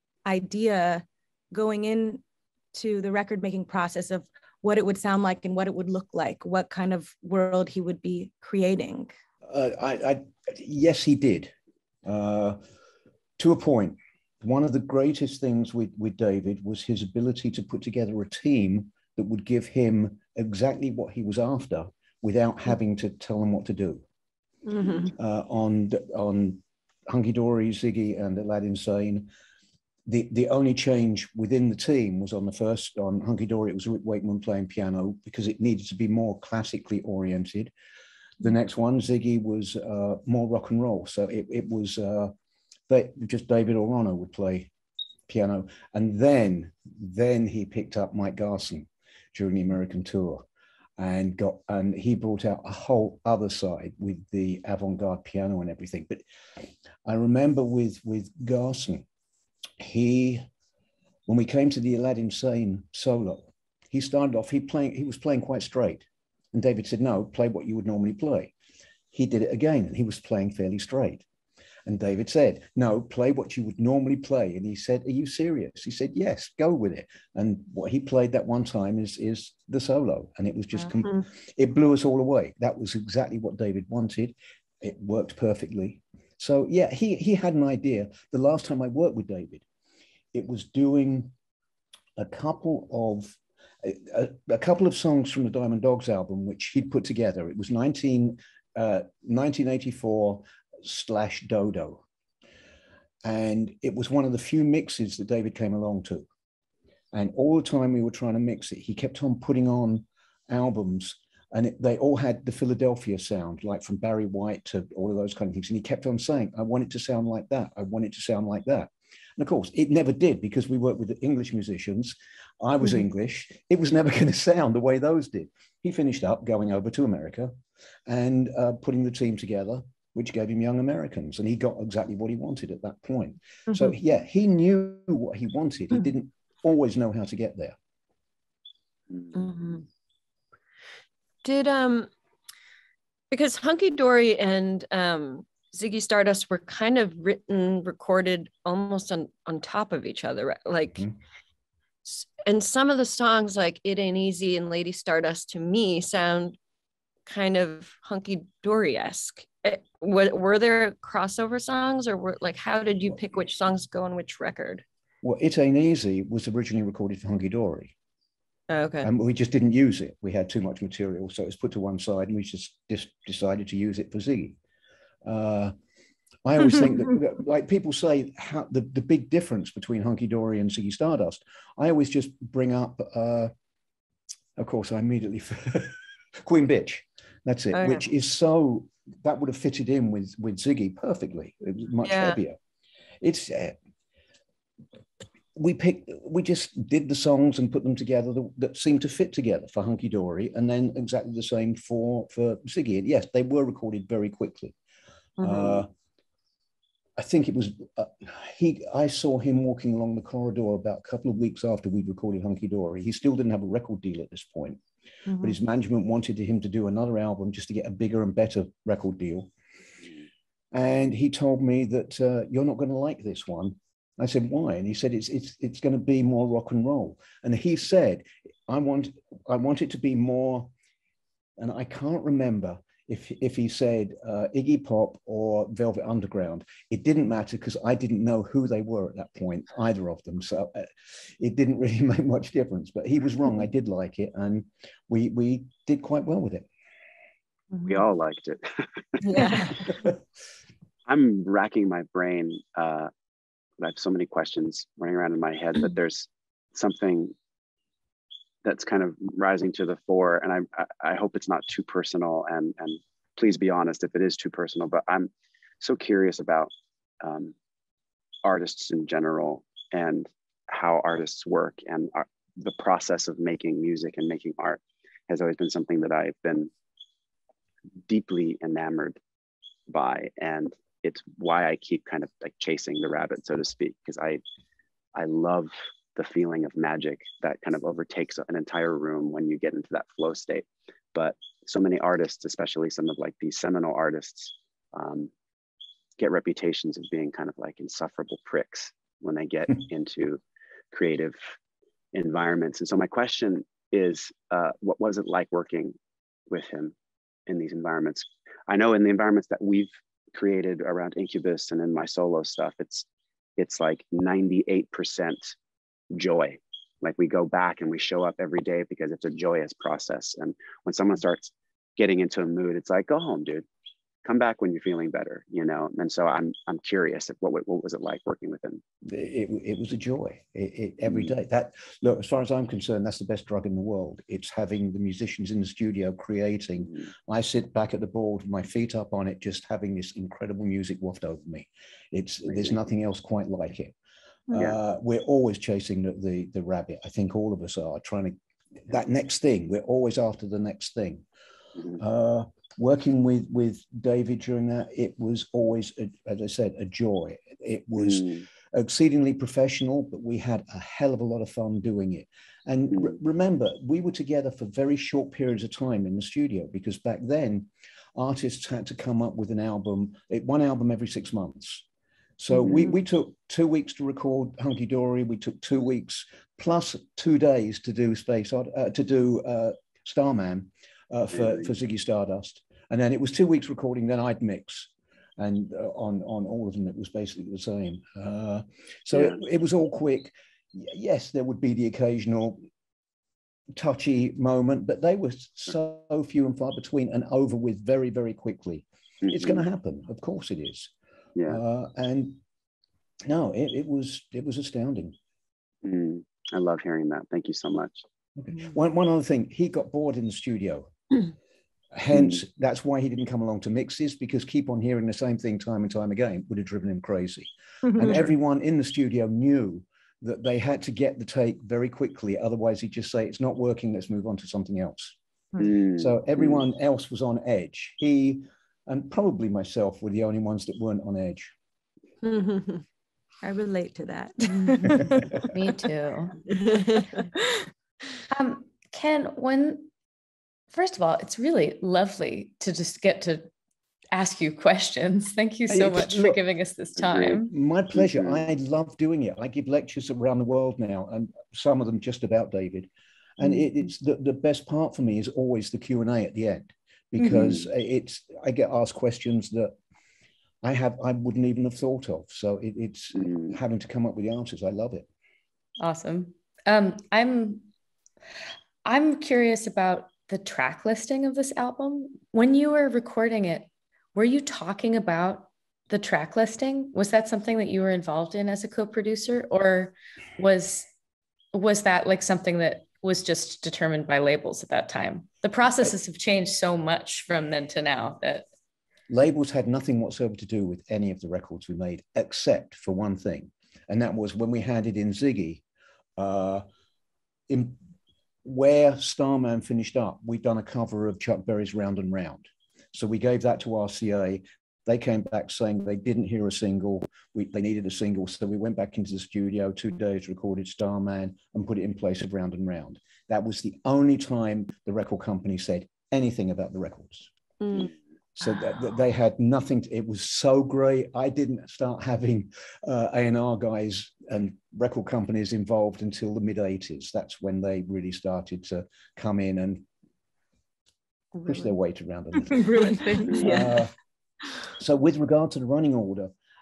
idea going into the record making process of what it would sound like and what it would look like, what kind of world he would be creating. Uh, I, I, yes, he did, uh, to a point one of the greatest things with, with David was his ability to put together a team that would give him exactly what he was after without having to tell them what to do. Mm-hmm. Uh, on on Hunky Dory, Ziggy, and Aladdin Sane, the, the only change within the team was on the first on Hunky Dory. It was Rick Wakeman playing piano because it needed to be more classically oriented. The next one, Ziggy, was uh, more rock and roll, so it, it was uh, they, just David or Ronno would play piano. And then, then he picked up Mike Garson during the American tour and got, and he brought out a whole other side with the avant-garde piano and everything. But I remember with, with Garson, he, when we came to the Aladdin Sane solo, he started off, he playing, he was playing quite straight. And David said, no, play what you would normally play. He did it again and he was playing fairly straight. And David said, No, play what you would normally play. And he said, Are you serious? He said, Yes, go with it. And what he played that one time is, is the solo. And it was just, mm-hmm. it blew us all away. That was exactly what David wanted. It worked perfectly. So, yeah, he, he had an idea. The last time I worked with David, it was doing a couple of a, a, couple of songs from the Diamond Dogs album, which he'd put together. It was 19, uh, 1984 slash Dodo. And it was one of the few mixes that David came along to. And all the time we were trying to mix it, he kept on putting on albums and it, they all had the Philadelphia sound, like from Barry White to all of those kind of things. And he kept on saying, I want it to sound like that. I want it to sound like that. And of course, it never did because we worked with the English musicians. I was mm-hmm. English. It was never going to sound the way those did. He finished up going over to America and uh, putting the team together, which gave him Young Americans. And he got exactly what he wanted at that point. Mm-hmm. So, yeah, he knew what he wanted. He mm-hmm. didn't always know how to get there. Mm-hmm. Did um because Hunky Dory and um Ziggy Stardust were kind of written, recorded almost on on top of each other, right? like. Mm-hmm. And some of the songs, like "It Ain't Easy" and "Lady Stardust," to me sound kind of hunky dory esque. Eh, were, were there crossover songs, or were like how did you pick which songs go on which record? Well, "It Ain't Easy" was originally recorded for Hunky Dory, Oh, okay. And we just didn't use it. We had too much material, so it was put to one side, and we just, just decided to use it for Ziggy. Uh, I always think that, like people say, how, the, the big difference between Hunky Dory and Ziggy Stardust, I always just bring up, uh, of course, I immediately, Queen Bitch. That's it, oh, yeah. which is so, that would have fitted in with, with Ziggy perfectly. It was much yeah. heavier. It's, uh, we picked we just did the songs and put them together that, that seemed to fit together for hunky dory and then exactly the same for for ziggy and yes they were recorded very quickly mm-hmm. uh, i think it was uh, he i saw him walking along the corridor about a couple of weeks after we'd recorded hunky dory he still didn't have a record deal at this point mm-hmm. but his management wanted him to do another album just to get a bigger and better record deal and he told me that uh, you're not going to like this one I said, why? And he said, it's, it's, it's going to be more rock and roll. And he said, I want, I want it to be more, and I can't remember if, if he said uh, Iggy Pop or Velvet Underground. It didn't matter because I didn't know who they were at that point, either of them. So uh, it didn't really make much difference. But he was wrong. I did like it, and we we did quite well with it. We all liked it. yeah. I'm racking my brain uh, I have so many questions running around in my head, but there's something that's kind of rising to the fore, and I I hope it's not too personal, and and please be honest if it is too personal. But I'm so curious about um, artists in general and how artists work and our, the process of making music and making art has always been something that I've been deeply enamored by and it's why I keep kind of like chasing the rabbit, so to speak, because I I love the feeling of magic that kind of overtakes an entire room when you get into that flow state. But so many artists, especially some of like these seminal artists, um, get reputations of being kind of like insufferable pricks when they get into creative environments. And so my question is, uh, what was it like working with him in these environments? I know in the environments that we've created around Incubus and in my solo stuff, it's it's like 98% joy. Like we go back and we show up every day because it's a joyous process. And when someone starts getting into a mood, it's like, go home, dude come back when you're feeling better you know and so i'm i'm curious if what, what was it like working with him it, it was a joy it, it, every mm. that look as far as i'm concerned that's the best drug in the world it's having the musicians in the studio creating mm. i sit back at the board with my feet up on it just having this incredible music waft over me it's Amazing. there's nothing else quite like it yeah. Uh, we're always chasing the, the the rabbit i think all of us are trying to that next thing we're always after the next thing mm-hmm. uh, working with with David during that, it was always, a, as I said, a joy. It was mm. exceedingly professional, but we had a hell of a lot of fun doing it. And mm. re- remember, we were together for very short periods of time in the studio because back then, artists had to come up with an album, one album every six months. So mm-hmm. we, we took two weeks to record Hunky Dory. We took two weeks plus two days to do Space uh, to do uh, Starman uh, for, for Ziggy Stardust. And then it was two weeks recording, then I'd mix. And uh, on, on all of them, it was basically the same. Uh, so yeah. it, it was all quick. Yes, there would be the occasional touchy moment, but they were so few and far between and over with very, very quickly. It's going to happen. Of course it is. Yeah. Uh, and no, it, it was it was astounding. Mm, I love hearing that. Thank you so much. Okay. One, one other thing, he got bored in the studio. Hence, that's why he didn't come along to mixes because keep on hearing the same thing time and time again would have driven him crazy. And everyone in the studio knew that they had to get the take very quickly. Otherwise, he'd just say, It's not working. Let's move on to something else. Mm, So everyone else was on edge. He and probably myself were the only ones that weren't on edge. I relate to that. Me too. Um, Ken, when first of all, it's really lovely to just get to ask you questions. Thank you so it's- much for giving us this time. My pleasure. Mhm. I love doing it. I give lectures around the world now, and some of them just about David. And it, it's the, the best part for me is always the Q and A at the end because it's I get asked questions that I have I wouldn't even have thought of. So it, it's Mm. having to come up with the answers. I love it. Awesome. Um, I'm I'm curious about the track listing of this album. When you were recording it, were you talking about the track listing? Was that something that you were involved in as a co-producer, or was was that like something that was just determined by labels at that time? The processes have changed so much from then to now that labels had nothing whatsoever to do with any of the records we made, except for one thing, and that was when we handed in Ziggy, uh, in where Starman finished up, we'd done a cover of Chuck Berry's Round and Round, so we gave that to RCA. They came back saying they didn't hear a single. We, they needed a single, so we went back into the studio. Two days, recorded Starman, and put it in place of Round and Round. That was the only time the record company said anything about the records. Mm. So that, that they had nothing. To, it was so great. I didn't start having uh, A&R guys and record companies involved until the mid 80s. That's when they really started to come in and push their weight around a little. Ruin things. Yeah. Uh, so with regard to the running order,